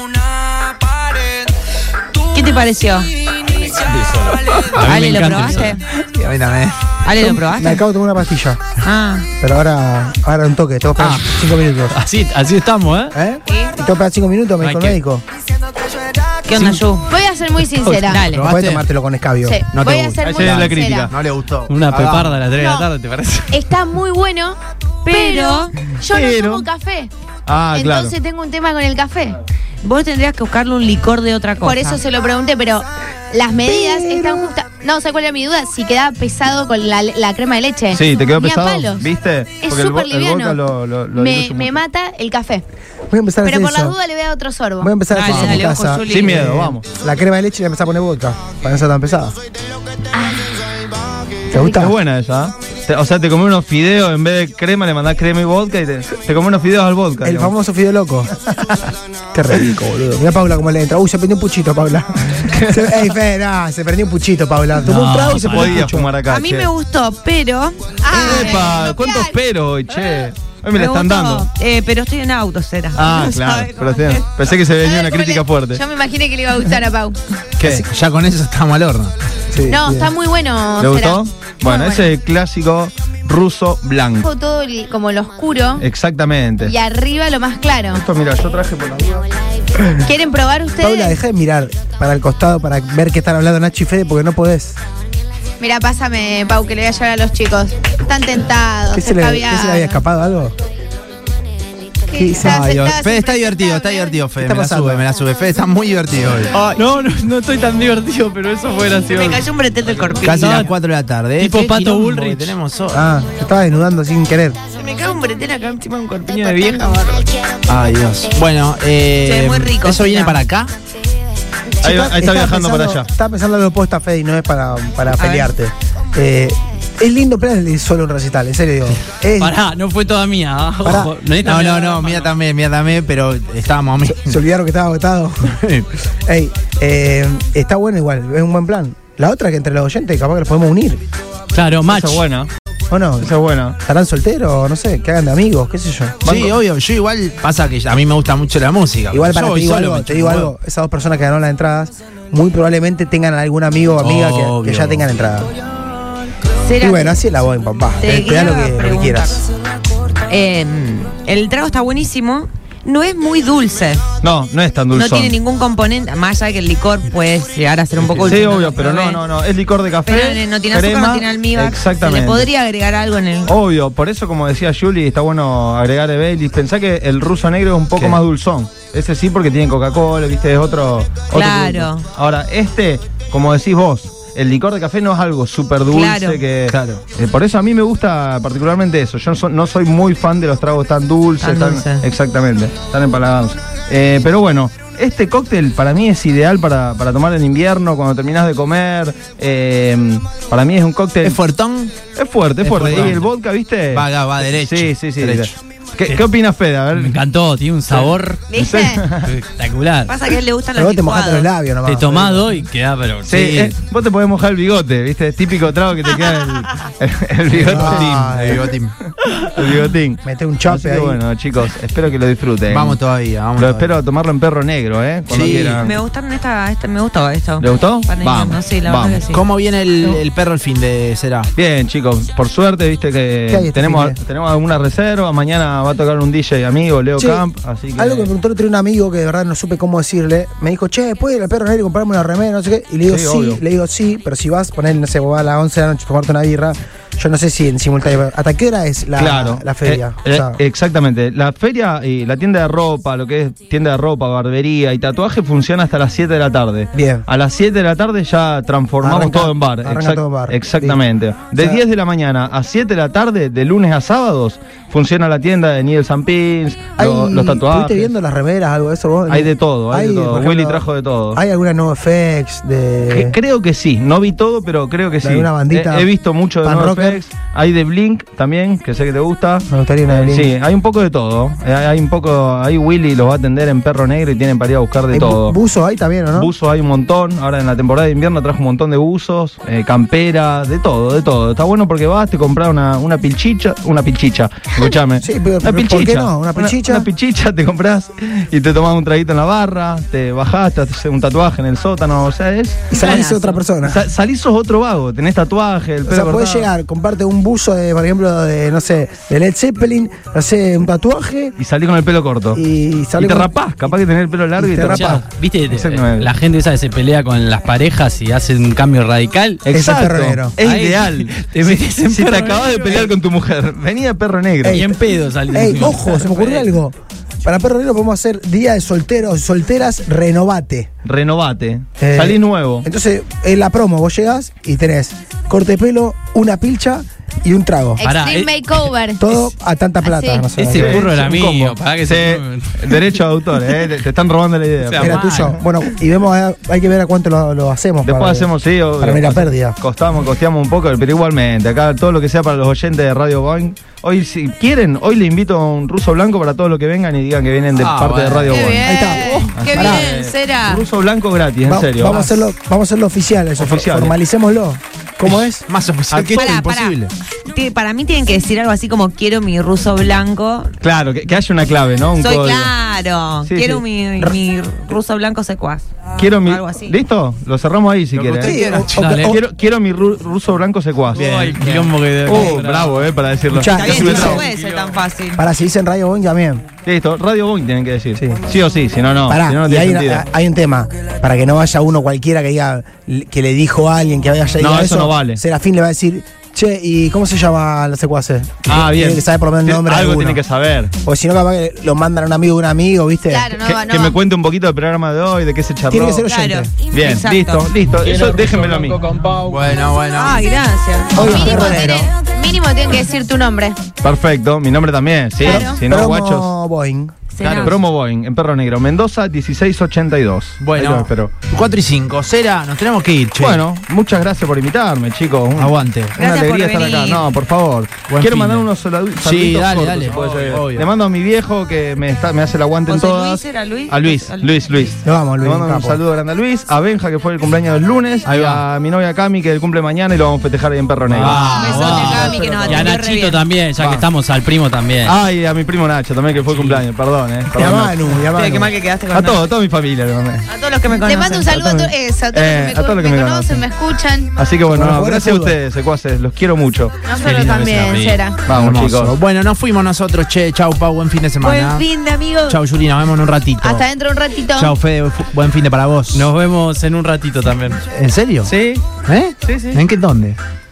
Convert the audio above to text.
¿Qué te pareció? A mí Ale, me ¿lo encanta el probaste? Ale, ¿lo Me probaste? acabo de tomar una pastilla. Ah, Pero ahora, ahora un toque, tengo que esperar Ah. 5 minutos. Así, así estamos, ¿eh? ¿Eh? Tengo que esperar 5 minutos, me dijo el Hay que- médico. ¿qué onda, Yu? Voy a ser muy sincera. Dale. No podés tomártelo con escabio. Sí, No te voy a gusta. ser Ahí muy se ve la sincera. crítica. No le gustó. Una Ah, peparda a las 3 de No. la tarde, ¿te parece? Está muy bueno, pero, Pero- yo pero- no tomo café. Ah, claro. entonces tengo un tema con el café. Vos tendrías que buscarle un licor de otra cosa. Por eso se lo pregunté, pero las medidas están justas. No, ¿sabes cuál era mi duda? Si quedaba pesado con la, la crema de leche. Sí, ¿te quedó Ni a pesado? palos. ¿Viste? Es Porque el bo- súper el liviano. vodka lo- lo- lo me, diluye me mucho. mata el café. Voy a empezar a Pero por hacer la eso. duda le voy a dar otro sorbo. Voy a empezar a hacer eso en mi dale, ojo, casa. Juli. Sin miedo, vamos. La crema de leche le empezar a poner vodka. Para no ser tan pesada. Ah. ¿Te gusta? Es buena esa. ¿eh? Te- O sea, te comés unos fideos en vez de crema, le mandás crema y vodka y te, te comés unos fideos al vodka. El digamos. famoso fideo loco. Qué rico, boludo. Mira Paula cómo le entra. Uy, se prendió un puchito, Paula. Se, ey, Fe, nah, se prendió un puchito, Paula. Tomó un trago y se prendió un Podía pucho. fumar acá. A mí che. me gustó, pero. Ah, ¡Epa! eh, ¿Cuántos nuclear. peros hoy, che? Hoy me la están gustó, dando. eh, pero estoy en auto, será. Ah, No claro. sabe cómo pero es. sí, Pensé que se venía ¿Sabes una cómo crítica le- fuerte. Yo me imaginé que le iba a gustar a Pau. ¿Qué? Ya con eso estamos al horno. Sí, No, bien. está muy bueno. ¿Le Sera. gustó? Bueno, Muy ese es el clásico ruso blanco. Bajo todo el- como lo oscuro Exactamente. y arriba lo más claro. Esto, mira, yo traje por la ¿Quieren probar Paula, ustedes? deja de mirar para el costado para ver qué están hablando Nacho y Fede porque no podés. Mira, pásame, Pau, que le voy a llevar a los chicos. Están tentados. ¿Qué se, le, qué se le había escapado algo? ¿Qué hizo? Estaba- Ay, Dios. estaba Fede, está súper divertido, está tentado. divertido, Fede. está Me la pasando? sube, me la sube. Fede está muy divertido hoy. No, no, no estoy tan divertido, pero eso fue Me gracioso. cayó un bretete el corpiño. Casi las 4 de la tarde. ¿eh? Tipo Qué Pato quilombo Bullrich. que tenemos hoy. Ah, se estaba desnudando sin querer. Se me cae un bretete acá encima de un corpiño de vieja, barro. Ay, Dios. Bueno, eh, Che, muy rico, ¿eso viene ya. para acá? Ahí, va- ahí está Estaba viajando para pensando- allá. Estaba pensando algo posta, Fede, y no es para, para ver. pelearte. Eh, es lindo plan el de solo un recital, en serio. digo. Es, Pará, no fue toda mía. ah, Pará. ojo. No, es tan No, mía, no, no, mía también, mía también, pero estábamos a mí. Se olvidaron que estaba agotado. Ey, eh, está bueno igual, es un buen plan. La otra que entre los oyentes capaz que los podemos unir. Claro, match. Esa es buena. ¿O no? Esa es buena. ¿Estarán solteros? No sé, que hagan de amigos, qué sé yo. Sí, obvio, yo igual pasa que a mí me gusta mucho la música. Igual Yo para te voy digo solo, algo, me te digo chupo algo, esas dos personas que ganaron las entradas muy probablemente tengan algún amigo o amiga que, Obvio. que ya tengan entrada. Será Y bueno, así es la voz, papá. Te, Te te da lo quería que, lo que preguntar. quieras. Eh, el trago está buenísimo. No es muy dulce. No, no es tan No dulzón. tiene ningún componente. Más allá que el licor puede llegar a ser un poco dulce. Sí, obvio, pero no, ¿sabes? no, no. Es licor de café. Pero no- no tiene azúcar, crema, no tiene almíbar. Exactamente. Oh. Se le podría agregar algo en el. Obvio, por eso, como decía Julie, está bueno agregarle Baileys. Pensá que el ruso negro es un poco ¿Qué? más dulzón. Ese sí, porque tiene Coca-Cola, viste, es otro. otro Claro. producto. Ahora, este, como decís vos, el licor de café no es algo súper dulce Claro. que. Claro. Eh, por eso a mí me gusta particularmente eso. Yo no, so- no soy muy fan de los tragos tan dulces. Tan dulces. Exactamente, tan empalagados. Eh, pero bueno. Este cóctel para mí es ideal para, para tomar en invierno, cuando terminas de comer. eh, para mí es un cóctel. ¿Es fuertón? Es fuerte, es Es fuerte. fuerte. Y el vodka, ¿viste? Va, va, va, derecho, Sí, sí, sí. derecho. ¿Qué, qué opinas, Fede? A Me ver. encantó, tiene un sabor ¿Viste? espectacular. Pasa que a él le gustan Pero los vos te mojaste los licuados. labios nomás. Te tomás dos y queda, pero. Sí, eh, vos te podés mojar el bigote, ¿viste? Típico trago que te queda el, el, el bigotín. Ah, Ahí va, Tim. El bigotín. Mete un Así chope que ahí. bueno, chicos, espero que lo disfruten. Vamos todavía, vamos. Lo todavía. espero a tomarlo en perro negro, ¿eh? Cuando Sí. quieran. Me gustaron esta, esta- me gustó esto. ¿Le gustó? Para el Vamos, invierno, sí, la vamos. verdad que sí. ¿Cómo viene el, el perro el fin de será? Bien, chicos, por suerte, viste ¿Qué que hay este tenemos, fin de? tenemos alguna reserva. Mañana va a tocar un DJ amigo, Leo Che, Camp. Así que. Algo que me preguntó el otro día un amigo que de verdad no supe cómo decirle. Me dijo, che, ¿puedes ir al perro negro y comprarme una remera? No sé qué. Y le digo, Sí, sí, obvio. le digo, sí, pero si vas, poner, no sé, vos vas a las 11 de la noche a tomarte una birra, Yo no sé si en simultáneo. pero ¿Hasta qué hora es la, claro. la feria? Eh, O sea, eh, exactamente. La feria y la tienda de ropa, lo que es tienda de ropa, barbería y tatuaje funciona hasta las 7 de la tarde. Bien. A las 7 de la tarde ya transformamos Arranca- todo en bar. arranca todo en bar. Exactamente. De O sea- 10 de la mañana a 7 de la tarde, de lunes a sábados, funciona la tienda de Neil Sampins, ¿hay- eh, lo- los tatuajes. ¿Estuviste viendo las remeras, algo de eso? vos? Hay de todo, hay de todo. por Willy trajo de todo. ¿Hay alguna no effects Que- de. Creo que sí, no vi todo, pero creo que De sí. alguna bandita. He, he visto mucho de Pan No Rocker. Effects. Hay de Blink también, que sé que te gusta. Me gustaría una de Eh, Blink. Sí, hay un poco de todo. Eh, Hay, hay un poco. Ahí Willy los va a atender en Perro Negro y tienen para ir a buscar de ¿Hay bu- todo. Buzo ahí también, ¿o no? Buzos hay un montón. Ahora en la temporada de invierno trajo un montón de buzos, eh, camperas, de todo, de todo. Está bueno porque vas, te compras una, una pilchicha. Una pilchicha, escuchame. Sí, pero- una pero ¿por qué no? Una pilchicha. Una, pilchicha te compras y te tomas un traguito en la barra, te bajás, te haces un tatuaje en el sótano. O sea, es. Y salís otra persona. Sa- salís sos otro vago, tenés tatuaje, el pelo O sea, podés cortado. llegar, comparte un buzo de, por ejemplo, de, no sé, de Led Zeppelin, no sé, un tatuaje Y salís con el pelo corto. Y, y salís. te con- rapás, capaz que tenés el pelo largo y y, te te, rapás. rapás. Ya, ¿Viste? Eh, Exactamente. La gente esa que se pelea con las parejas y hace un cambio radical. Ese perro negro. Es Ahí ideal. te metes en si te perro acabas de negro. pelear con tu mujer, venía perro negro. Y en pedo salir. Ey, ojo, se me ocurrió algo. Para Perro Negro podemos hacer día de solteros, solteras, renovate. Renovate. Eh, Salí nuevo. Entonces, en la promo vos llegás y tenés corte de pelo, una pilcha y un trago. Pará, Extreme eh, Makeover. Todo a tanta plata. Así. no sé. Ese burro era Eh, un mío. combo. pará que Sí, se- Derecho de autor, eh, te- te están robando la idea. O sea, Era mal. tuyo. Bueno, y vemos, a- hay que ver a cuánto lo, lo hacemos. Después para- hacemos, sí, obvio. para mí la pérdida. Costamos, costeamos un poco, pero igualmente, acá todo lo que sea para los oyentes de Radio Boeing. Hoy, si quieren, hoy le invito a un ruso blanco para todos los que vengan y digan que vienen de Ah, parte de bueno. Radio Qué Boeing. bien. está. Eh, Qué Pará. bien, será. Ruso blanco gratis, en Va- serio. Vamos a hacerlo, vamos a hacerlo oficial, eso, Oficial. Formalicémoslo. ¿Cómo es? Más oficial que Pará, esto, pará. imposible. Ti- Para mí tienen que decir algo así como quiero mi ruso blanco. Claro, que, que haya una clave, ¿no? Un Soy código. claro. Sí, Ah, quiero sí. Mi, mi ruso blanco secuaz. Quiero mi. Algo así. ¿Listo? Lo cerramos ahí si quieren. Sí, o- o- Dale. o- Quiero, quiero mi ru- ruso blanco secuaz. Ay, el quilombo que debe Oh, haber. bravo, eh, para decirlo. Escuchá, Está Yo soy bien, no bravo. puede ser tan fácil. para si dicen Radio Boeing también. Listo, Radio Boeing tienen que decir. Sí. Sí, o sí, si no, no. Pará, si no, no y tiene hay, sentido. hay un tema. Para que no vaya uno cualquiera que diga que le dijo a alguien que vaya a No, eso no vale. Serafín le va a decir, che, ¿y cómo se llama la secuace? Ah, bien. Tiene que saber por lo menos el Tiene- nombre. de Algo alguno. tiene que saber. O si no, capaz que lo mandan a un amigo de un amigo, ¿viste? Claro, no, que, no. que me cuente un poquito del programa de hoy, de qué se charló. Tiene que ser oyente. Claro. Bien, Exacto. listo, listo. Eso déjenmelo a mí. Bueno, bueno. Ay, gracias. Hoy es mínimo, Perro Negro. tiene- mínimo tienen que decir tu nombre. Perfecto, mi nombre también, sí. Claro. Si no, Promo guachos. Boeing. Será. Claro, Promo Boeing, en Perro Negro, Mendoza 1682. Ahí los Bueno, espero. 4 y 5. Cera, nos tenemos que ir, che. Bueno, muchas gracias por invitarme, chicos. Un- aguante. Una Gracias alegría por estar acá. venir. No, por favor. Buen Quiero fin mandar de- unos saludos. Sí, dale, dale. Obvio, obvio. Le mando a mi viejo que me, está- me hace el aguante en ¿José todas. Luis era Luis? A Luis, Al- Luis, Luis. Lo vamos, Luis, Le mando un un capo. saludo grande a Luis, a Benja que fue el cumpleaños del lunes, Ahí va. a mi novia Cami que el cumple mañana y lo vamos a festejar ahí en Perro Negro. Ah, Besote, wow. Cami, que nos Y a atendió re Nachito bien. también, ya que estamos al primo también. Ah, y a mi primo Nacho también que fue el cumpleaños, perdón, eh. Y a Perdón, Nacho. Manu, y a Che, Manu. qué mal que quedaste con a Nacho. todo, a toda mi familia le mandé. A todos los que me Te conocen. mando un saludo a, to- eso, a todos Eh, los que a me, todos los que me me conocen, conocen. Ah, me escuchan. Así que bueno, Bueno, no, jugar al gracias a fútbol. ustedes, secuaces, los quiero mucho. Nosotros lindo también, beso. Cera. Vamos, Hermoso. chicos. Bueno, nos fuimos nosotros, che. Chau, Pau, buen fin de semana. Buen fin de amigos. Chau, Yuri, nos vemos en un ratito. Hasta dentro de un ratito. Chau, Fede, fu- buen fin de para vos. Nos vemos en un ratito también. ¿En serio? Sí, ¿Eh? Sí, sí. ¿En qué dónde?